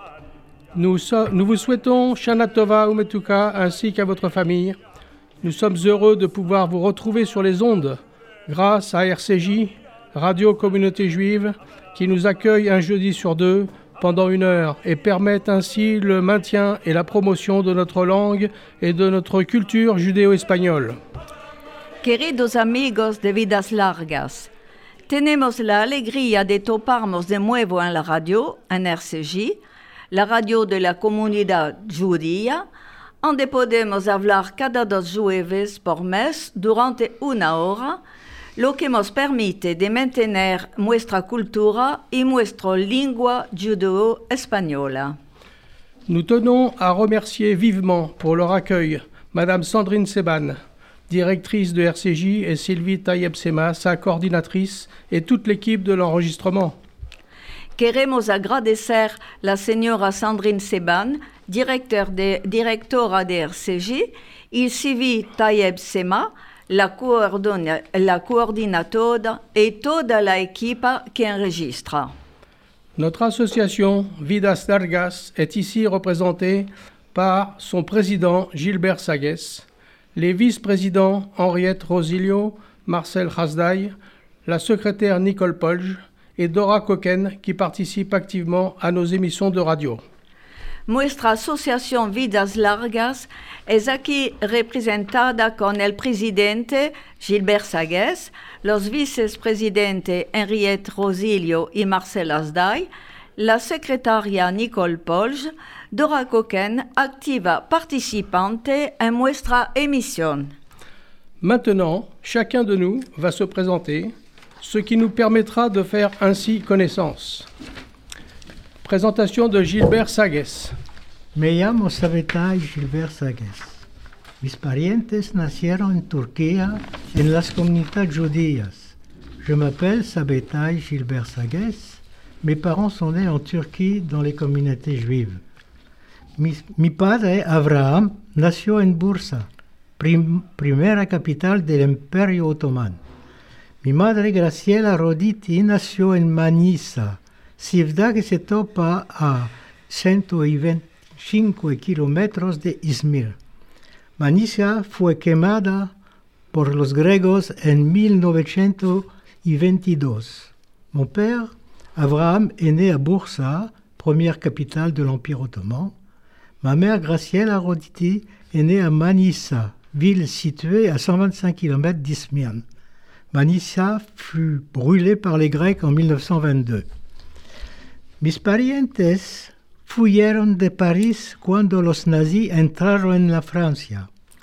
Nous, nous, vous souhaitons Shana Tova Umetuka ainsi qu'à votre famille. Nous sommes heureux de pouvoir vous retrouver sur les ondes grâce à RCJ, Radio Communauté Juive, qui nous accueille un jeudi sur deux pendant une heure et permettent ainsi le maintien et la promotion de notre langue et de notre culture judéo-espagnole. Queridos amigos de Vidas Largas, tenemos la alegría de toparnos de nuevo en la radio, en RCJ, la radio de la comunidad judía, donde podemos hablar cada dos jueves por mes durante una hora lo que nos permite de mantener nuestra cultura y nuestra lengua judeo-española. Nous tenons à remercier vivement pour leur accueil Madame Sandrine Seban, directrice de RCJ, et Sylvie Tayeb-Sema, sa coordinatrice, et toute l'équipe de l'enregistrement. Queremos agradecer la señora Sandrine Seban, directeur de, directora de RCJ, y Sylvie Tayeb-Sema, la, coordina, la coordinatora et toute l'équipe qui enregistre. Notre association Vidas Dargas est ici représentée par son président Gilbert Sagues, les vice-présidents Henriette Rosilio, Marcel Hasday, la secrétaire Nicole Polge et Dora Coquen qui participent activement à nos émissions de radio. Nuestra asociación Vidas Largas es aquí representada con el presidente Gilbert Sagues, los vicepresidentes Henriette Rosilio y Marcel Asday, la secretaria Nicole Polge, Dora Coquen, activa participante en nuestra émission. Maintenant, chacun de nous va se présenter, ce qui nous permettra de faire ainsi connaissance. Présentation de Gilbert Sagues. Me llamo Sabetai Gilbert Sagues. Mis parientes nacieron en Turquía en las comunidades judías. Je m'appelle Sabetai Gilbert Sagues. Mes parents sont nés en Turquie dans les communautés juives. Mi, mi padre Abraham nació en Bursa, prim, primera capital del Imperio Otomano. Mi madre Graciela Roditi nació en Manisa, ciudad que se topa a 125 kilómetros de Izmir. Manisa fue quemada por los griegos en 1922. Mon père, Abraham, est né à Bursa, première capitale de l'Empire ottoman. Ma mère, Graciela Roditi, est née à Manisa, ville située à 125 km d'Izmir. Manisa fut brûlée par les Grecs en 1922. Mis parientes fuyeron de París cuando los nazis entraron en la Francia.